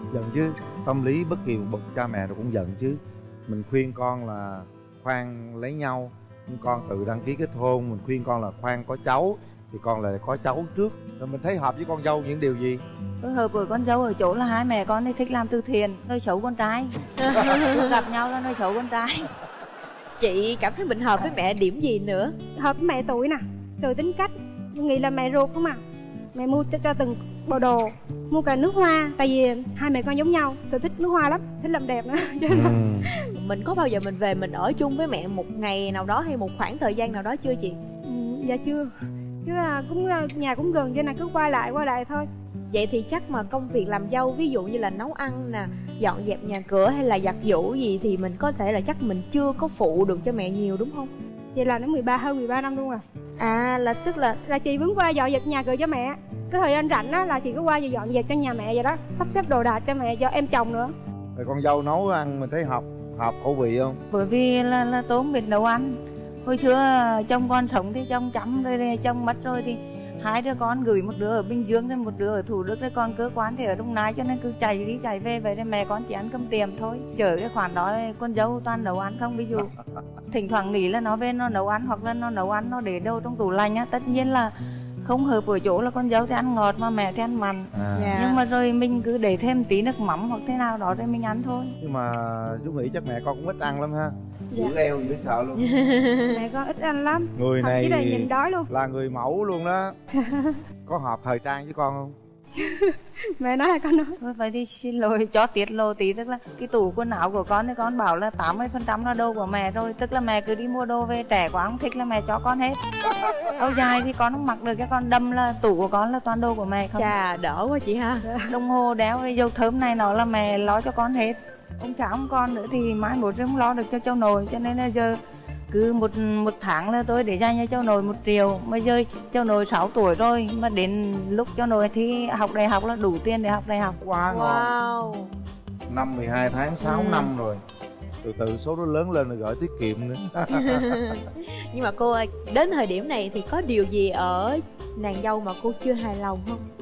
Giận chứ tâm lý bất kỳ một bậc cha mẹ nào cũng giận chứ. Mình khuyên con là khoan lấy nhau nhưng con tự đăng ký kết hôn mình khuyên con là khoan có cháu thì con lại có cháu trước. Rồi mình thấy hợp với con dâu những điều gì? Tôi hợp với con dâu ở chỗ là hai mẹ con thì thích làm từ thiện nơi xấu con trai. Gặp nhau là nơi xấu con trai. Chị cảm thấy mình hợp với mẹ điểm gì nữa? Hợp với mẹ tuổi nè từ tính cách nghĩ là mẹ ruột không mà mẹ mua cho, cho từng bộ đồ mua cả nước hoa tại vì hai mẹ con giống nhau sở thích nước hoa lắm thích làm đẹp nữa. Cho nên là ừ. mình có bao giờ mình về mình ở chung với mẹ một ngày nào đó hay một khoảng thời gian nào đó chưa chị? Ừ, dạ chưa. Chứ là cũng nhà cũng gần cho nên cứ qua lại qua lại thôi. Vậy thì chắc mà công việc làm dâu ví dụ như là nấu ăn nè dọn dẹp nhà cửa hay là giặt giũ gì thì mình có thể là chắc mình chưa có phụ được cho mẹ nhiều đúng không vậy là nó 13 hơn 13 năm luôn rồi à là tức là là chị vẫn qua dọn dẹp nhà cửa cho mẹ. Cái thời gian rảnh á là chị cứ qua và dọn dẹp cho nhà mẹ vậy đó sắp xếp đồ đạc cho mẹ cho em chồng nữa. Rồi con dâu nấu ăn mình thấy hợp hợp khẩu vị không? Bởi vì là là không biết nấu ăn. Hồi xưa chồng con sống thì chồng chăm rồi rồi chồng mất rồi thì hai đứa con gửi một đứa ở bình dương rồi một đứa ở thủ đức rồi con cơ quan thì ở đông nai cho nên cứ chạy đi chạy về vậy nên mẹ con chỉ ăn cơm tiệm thôi. Chở cái khoản đó con dâu toàn nấu ăn không? Ví dụ thỉnh thoảng nghĩ là nó về nó nấu ăn hoặc là nó nấu ăn nó để đâu trong tủ lạnh á. Tất nhiên là không hợp ở chỗ là con dâu thì ăn ngọt mà mẹ thì ăn mặn. À. Dạ. nhưng mà rồi mình cứ để thêm tí nước mắm hoặc thế nào đó để mình ăn thôi. Nhưng mà chú nghĩ chắc mẹ con cũng ít ăn lắm ha. Dạ. giữ eo dễ sợ luôn. Mẹ con ít ăn lắm. Người Thậm này là nhìn đói luôn. là người mẫu luôn đó. Có hợp thời trang với con không mẹ nói con nói. Thôi vậy thì xin lỗi cho tiết lộ tí tức là cái tủ quần áo của con thì con bảo là 80% phần trăm là đồ của mẹ rồi tức là mẹ cứ đi mua đồ về trẻ quá không thích là mẹ cho con hết. Lâu dài thì con không mặc được cái con đâm là tủ của con là toàn đồ của mẹ không? Chà đỡ quá chị ha. Đồng hồ đeo với dầu thơm này nó là mẹ lo cho con hết. Ông cháu không con nữa thì mai một không lo được cho cháu nội cho nên là giờ cứ một một tháng là tôi để dành cho cháu nội một triệu. Mà giờ cháu nội 6 tuổi rồi mà đến lúc cháu nội thì học đại học là đủ tiền để học đại học. Quá ngon. Wow. Năm 12 tháng 6 Ừ. năm rồi. Từ từ số đó lớn lên rồi gửi tiết kiệm nữa. Nhưng mà cô ơi đến thời điểm này thì có điều gì ở nàng dâu mà cô chưa hài lòng không?